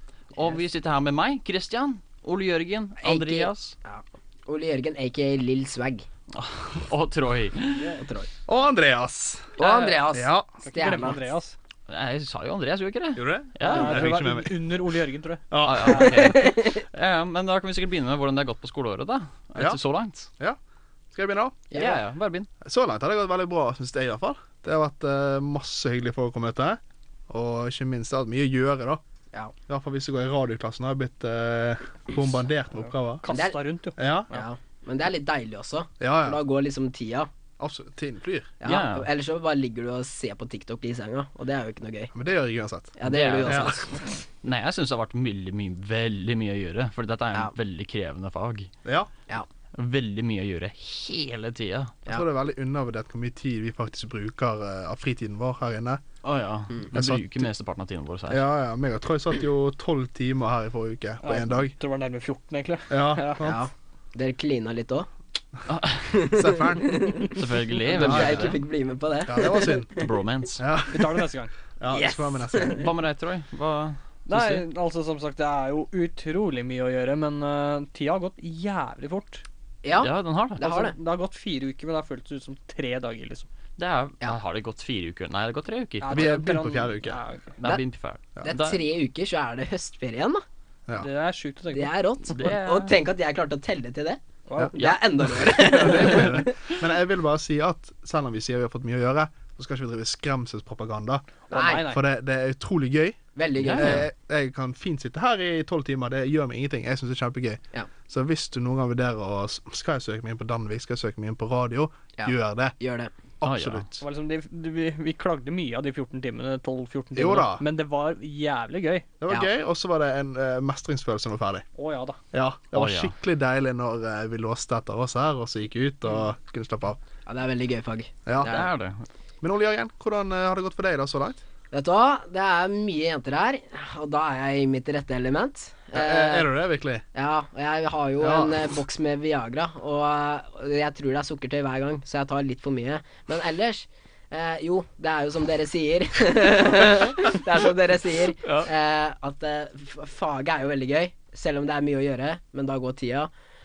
Og vi sitter her med meg, Christian, Ole Jørgen, Andreas Ole Jørgen, aka Lill Swag. og Troy. Og Troy. Og Andreas. Og Andreas. Ja. Glemme Stjerna. Andreas. Jeg sa jo Andreas, gjorde jeg ikke det? Gjorde du det? Ja, Jeg jeg tror fikk det ikke var med meg. un- under Ole Jørgen, tror jeg. Ah, Ja. ja, ok. Eh, Men da kan vi sikkert begynne med hvordan det har gått på skoleåret, da. Ja. Etter så langt. Skal jeg begynne nå? Ja. Ja, ja, bare begynn. Så langt har det gått veldig bra, syns jeg i hvert fall. Det har vært eh, masse hyggelige folk å møte. Og ikke minst har det vært mye å gjøre, da. Ja. I hvert fall hvis du går i radioklassen, har jeg blitt eh, bombardert med oppgaver. Men det er- Kasta rundt, jo. Ja, Ja. Men det er litt deilig også. ja. For da ja. går liksom tida. Absolutt. Tiden flyr. Ja. Ja. og Ellers så bare ligger du og ser på TikTok i senga, og det er jo ikke noe gøy. Men det gjør jeg uansett. Ja, det gjør du Ja. også. Nei, jeg syns det har vært veldig mye, veldig mye å gjøre, for dette er en Ja. veldig krevende fag. Ja. Veldig mye å gjøre hele tida. Jeg tror det er veldig undervurdert hvor mye tid vi faktisk bruker eh, av fritiden vår her inne. Å ja. Vi Mm. Jeg satt- bruker mesteparten av tiden vår her. Ja, ja. Meg og Troy satt jo tolv timer her i forrige uke på Ja. én dag. Jeg tror det var nærmere 14, egentlig. Ja. Ja. Ja. Dere klina litt òg. Sett fæl. Selvfølgelig. Hvem Hvem jeg gjør ikke ikke det? fikk bli med på det. Ja, det var synd. Bromance. Ja, Vi tar det neste gang. ja det Yes. skal være med neste gang. Hva med deg, Troy? Hva Nei, altså som sagt, det er jo utrolig mye å gjøre, men eh, tida har gått jævlig fort. Ja. Ja, den har det. Det har det. Altså, det har gått fire uker, men det har føltes ut som tre dager, liksom. Det er, Ja. Har det gått fire uker? Nei, det har gått tre uker. Ja, Vi det er begynt på mellom- fjerde uke. Ja, ok. Det er begynt på fjerde. Det er tre uker, så er det høstferie igjen, da. Ja. Det er sjukt å Det tenke på. er rått. Det er- Og tenk at jeg klarte å telle til det. Wow. Det er enda rødere. Men jeg vil bare si at selv om vi sier vi har fått mye å gjøre, så skal ikke vi drive skremselspropaganda. Å, Nei, nei. For det, det er utrolig gøy. Veldig gøy. Jeg, jeg kan fint sitte her i tolv timer, det gjør meg ingenting. Jeg syns det er kjempegøy. Ja. Så hvis du noen gang vurderer å Skal jeg søke meg inn på Danvik, skal jeg søke meg inn på radio, Ja. gjør det. Gjør det. Ah, ja. Absolutt. Det var liksom de, de, vi, vi klagde mye av de 14 timene, 12-14 timene, Jo da. men det var jævlig gøy. Det var Ja. gøy, og så var det en eh, mestringsfølelse når vi var ferdig. Å ja da. Ja, Det var Å, ja. skikkelig deilig når eh, vi låste etter oss her, og så gikk vi ut og kunne slappe av. Ja, det er veldig gøy fag. Ja. Det er det. Men Ole Jørgen, hvordan eh, har det gått for deg da så langt? Vet du hva, det er mye jenter her, og da er jeg i mitt rette element. eh, er, er du det, virkelig? Ja, og jeg har jo Ja. en eh, boks med Viagra, og eh, jeg tror det er sukkertøy hver gang, så jeg tar litt for mye. Men ellers eh, Jo, det er jo som dere sier. det er som dere sier, eh, at eh, f- faget er jo veldig gøy, selv om det er mye å gjøre, men da går tida.